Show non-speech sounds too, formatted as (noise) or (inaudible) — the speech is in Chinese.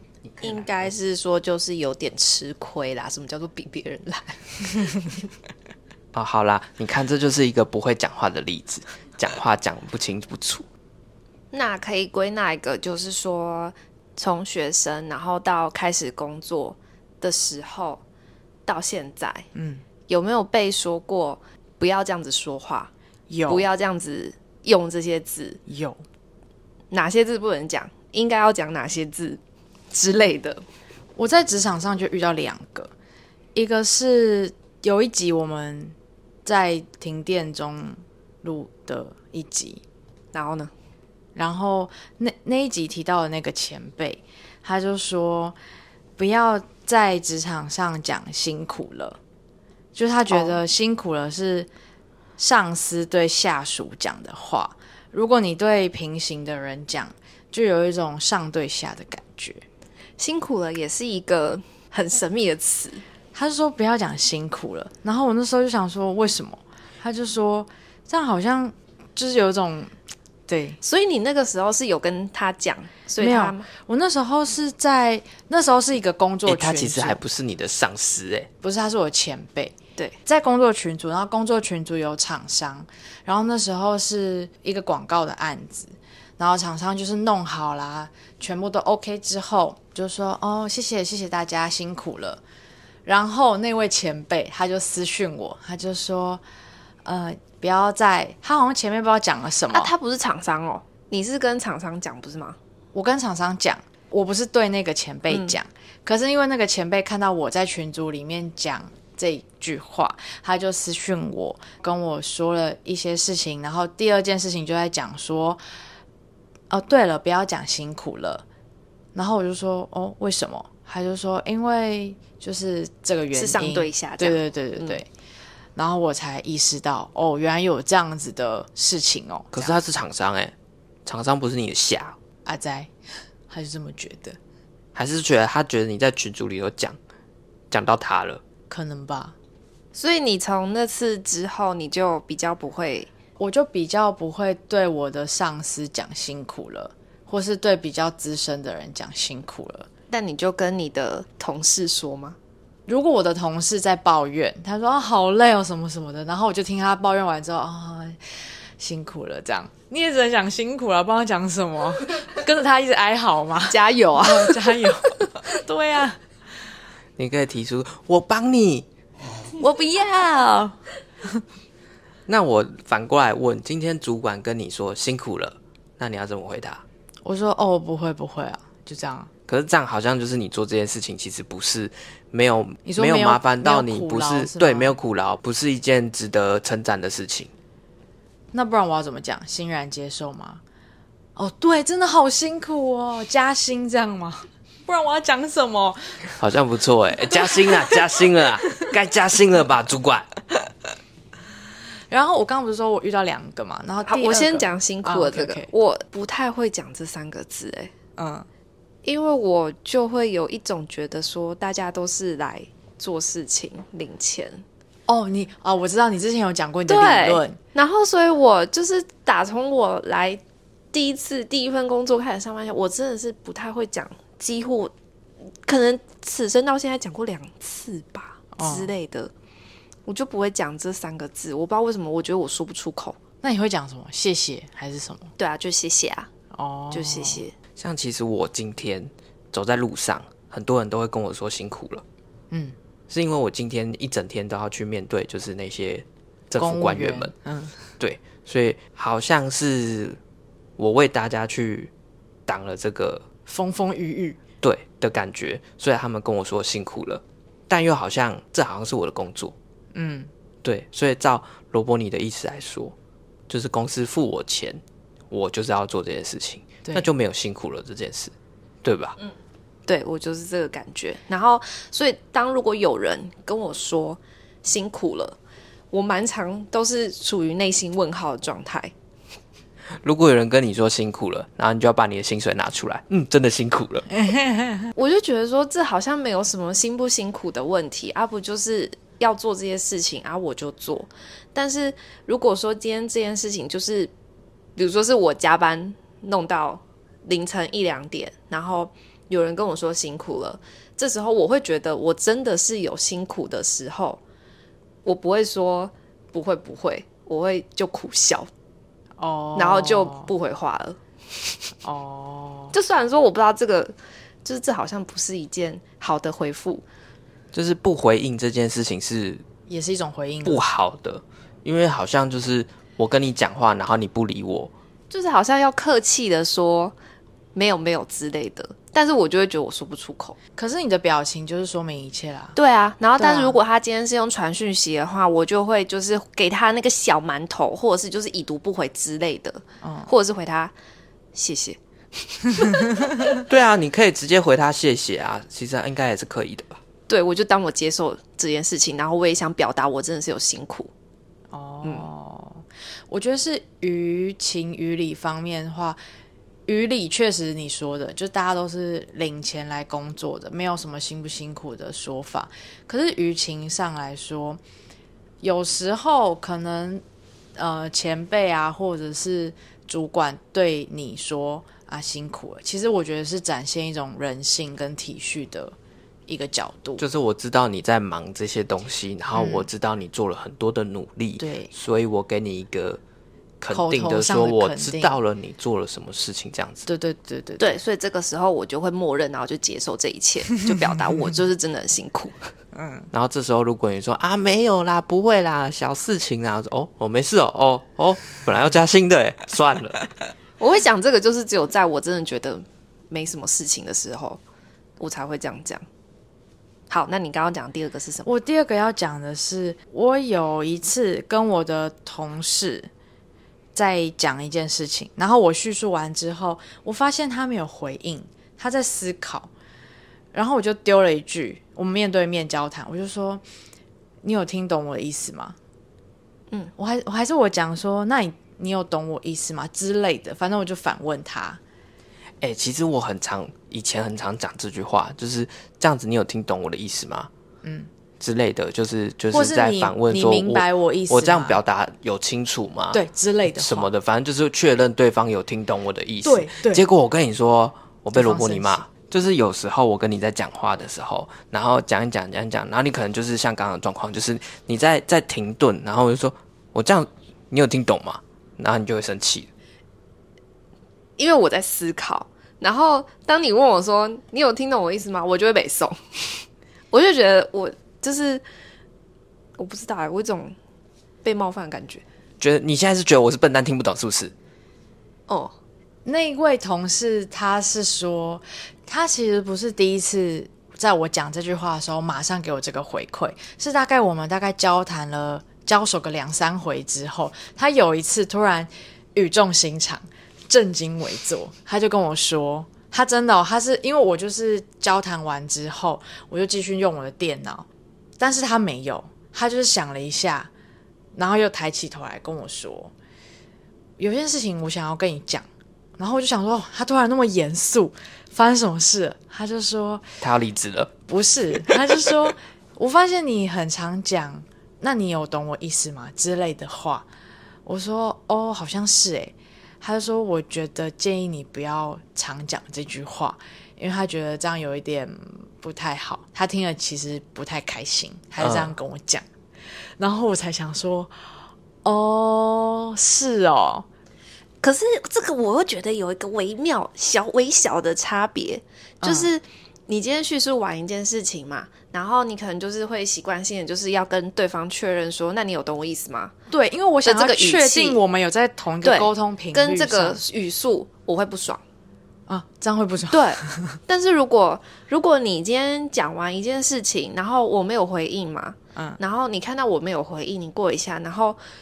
应该是说就是有点吃亏啦。什么叫做比别人烂？啊，好啦，你看这就是一个不会讲话的例子，讲话讲不清不楚。那可以归纳一个，就是说从学生然后到开始工作的时候到现在，嗯，有没有被说过不要这样子说话，有不要这样子用这些字，有，哪些字不能讲，应该要讲哪些字之类的？我在职场上就遇到两个，一个是有一集我们在停电中录的一集，然后呢？然后那那一集提到的那个前辈，他就说不要在职场上讲辛苦了，就是他觉得辛苦了是上司对下属讲的话，如果你对平行的人讲，就有一种上对下的感觉。辛苦了也是一个很神秘的词，他就说不要讲辛苦了，然后我那时候就想说为什么？他就说这样好像就是有一种对所以你那个时候是有跟他讲，所以没有他我那时候是在那时候是一个工作诶群组、他其实还不是你的上司诶，不是，他是我前辈。对，在工作群组，然后工作群组有厂商，然后那时候是一个广告的案子，然后厂商就是弄好啦，全部都 OK 之后，就说哦，谢谢谢谢大家辛苦了。然后那位前辈他就私讯我，他就说，呃，不要再，他好像前面不知道讲了什么，啊，他不是厂商哦，你是跟厂商讲不是吗？我跟厂商讲，我不是对那个前辈讲，嗯可是因为那个前辈看到我在群组里面讲这一句话，他就私讯我，跟我说了一些事情，然后第二件事情就在讲说，哦，对了，不要讲辛苦了，然后我就说，哦，为什么？他就说，因为就是这个原因，是上对下对这样。嗯对对对对。然后我才意识到，哦，原来有这样子的事情哦。可是这样他是厂商诶，厂商不是你的下，阿斋，他就这么觉得，还是觉得他觉得你在群组里有讲讲到他了，可能吧。所以你从那次之后，你就比较不会我就比较不会对我的上司讲辛苦了，或是对比较资深的人讲辛苦了。但你就跟你的同事说吗？如果我的同事在抱怨，他说、啊、好累哦什么什么的，然后我就听他抱怨完之后啊、辛苦了这样，你也只能讲辛苦了，帮他讲什么？跟着他一直哀嚎吗？加油啊！哦加油！ (laughs) 对啊，你可以提出我帮你。我不要。那我反过来问，今天主管跟你说辛苦了，那你要怎么回答？我说哦，不会不会啊，就这样啊。可是这样好像就是你做这件事情，其实不是没有你说没没有麻烦到没有你，苦不劳是是对吗没有苦劳，不是一件值得称赞的事情。那不然我要怎么讲？欣然接受吗？哦，对，真的好辛苦哦，加薪这样吗？ (laughs) 不然我要讲什么？好像不错 (laughs) 哎、欸加薪啦，加薪了啦，该加薪了吧，主管？然后我刚刚不是说我遇到两个嘛，然后第好，二个我先，讲辛苦啊了，OK，这个， OK 我不太会讲这三个字、欸，哎，嗯，因为我就会有一种觉得说，大家都是来做事情领钱，哦，你哦，我知道你之前有讲过你的理论，然后，所以我就是打从我来第一次第一份工作开始上班前，我真的是不太会讲，几乎可能此生到现在讲过两次吧哦之类的，我就不会讲这三个字。我不知道为什么，我觉得我说不出口。那你会讲什么？谢谢还是什么？对啊，就谢谢啊，哦，就谢谢。像其实我今天走在路上，很多人都会跟我说辛苦了。嗯，是因为我今天一整天都要去面对，就是那些政公府务官员们，，嗯，对，所以好像是我为大家去挡了这个风风雨雨，对的感觉，所以他们跟我说辛苦了，但又好像这好像是我的工作，嗯，对，所以照罗伯尼的意思来说，就是公司付我钱，我就是要做这件事情，对嗯那就没有辛苦了这件事，对吧？对我就是这个感觉。然后，所以当如果有人跟我说辛苦了，我蛮常都是处于内心问号的状态。如果有人跟你说辛苦了，然后你就要把你的薪水拿出来，嗯，真的辛苦了，哎我就觉得说，这好像没有什么辛不辛苦的问题，啊，不就是要做这些事情啊，我就做。但是如果说今天这件事情就是，比如说是我加班弄到凌晨一两点，然后有人跟我说辛苦了，这时候我会觉得我真的是有辛苦的时候，我不会说不会不会，我会就苦笑，哦，然后就不回话了。哦， (laughs) 就虽然说我不知道这个，就是这好像不是一件好的回复。 (laughs) 就是不回应这件事情是也是一种回应啊，不好的，因为好像就是我跟你讲话，然后你不理我， (laughs) 就是好像要客气的说没有没有之类的，但是我就会觉得我说不出口。可是你的表情就是说明一切啦。对啊，然后但对是啊如果他今天是用传讯息的话，我就会就是给他那个小馒头，或者是就是已读不回之类的，或者是回他谢谢。对啊，你可以直接回他谢谢啊，其实应该也是可以的吧？对，我就当我接受这件事情，然后我也想表达我真的是有辛苦。哦，我觉得是于情于理方面的话，于理确实你说的，就大家都是领钱来工作的，没有什么辛不辛苦的说法。可是于情上来说，有时候可能呃前辈啊，或者是主管对你说啊辛苦了，其实我觉得是展现一种人性跟体恤的一个角度。就是我知道你在忙这些东西，然后我知道你做了很多的努力，嗯对所以我给你一个肯定口头的上的说，我肯定知道了你做了什么事情，这样子。对对对对对对，所以这个时候我就会默认，然后就接受这一切，就表达我就是真的很辛苦。然后这时候如果你说啊没有啦，不会啦，小事情啦，我说哦我没事哦哦哦，本来要加薪的欸，算 (laughs) 了，我会讲这个，就是只有在我真的觉得没什么事情的时候，我才会这样讲。好，那你刚刚讲的第二个是什么？我第二个要讲的是，我有一次跟我的同事在讲一件事情，然后我叙述完之后，我发现他没有回应，他在思考，然后我就丢了一句，我们面对面交谈，我就说：“你有听懂我的意思吗？”嗯，我还我还是我讲说，那你你有懂我意思吗之类的，反正我就反问他，哎、其实我很常以前很常讲这句话，就是这样子，你有听懂我的意思吗？嗯，之类的，就是就或是是在你反问你说，明白我我意思这样吗表达有清楚吗？对之类的话什么的，反正就是确认对方有听懂我的意思。对对结果我跟你说，我被对罗方伯尼生气骂。就是有时候我跟你在讲话的时候，然后讲一讲讲一讲，然后你可能就是像刚刚的状况，就是你在在停顿，然后我就说我这样你有听懂吗？然后你就会生气。因为我在思考，然后当你问我说“你有听懂我意思吗”，我就会北宋， (laughs) 我就觉得我就是我不知道欸，我有一种被冒犯的感觉。觉得你现在是觉得我是笨蛋听不懂是不是？哦，那一位同事他是说，他其实不是第一次在我讲这句话的时候，马上给我这个回馈，是大概我们大概交谈了交手个两三回之后，他有一次突然语重心长、正襟危坐，他就跟我说。他真的哦、他是因为我就是交谈完之后，我就继续用我的电脑，但是他没有，他就是想了一下，然后又抬起头来跟我说，有件事情我想要跟你讲，然后我就想说，哦他突然那么严肃，发生什么事了？他就说他要离职了。不是，他就说，我发现你很常讲，那你有懂我意思吗之类的话。我说哦，好像是诶。他就说，我觉得建议你不要常讲这句话，因为他觉得这样有一点不太好，他听了其实不太开心，他就这样跟我讲。然后我才想说，哦，是哦，可是这个我又觉得有一个微妙、小微小的差别，嗯就是你今天叙述完一件事情嘛，然后你可能就是会习惯性的就是要跟对方确认说，那你有懂我意思吗？对，因为我想这要个语确气定我们有在同一个对沟通频率跟这个上语速我会不爽。啊，这样会不爽。对，但是如果如果你今天讲完一件事情，然后我没有回应嘛，嗯然后你看到我没有回应，你过一下，然后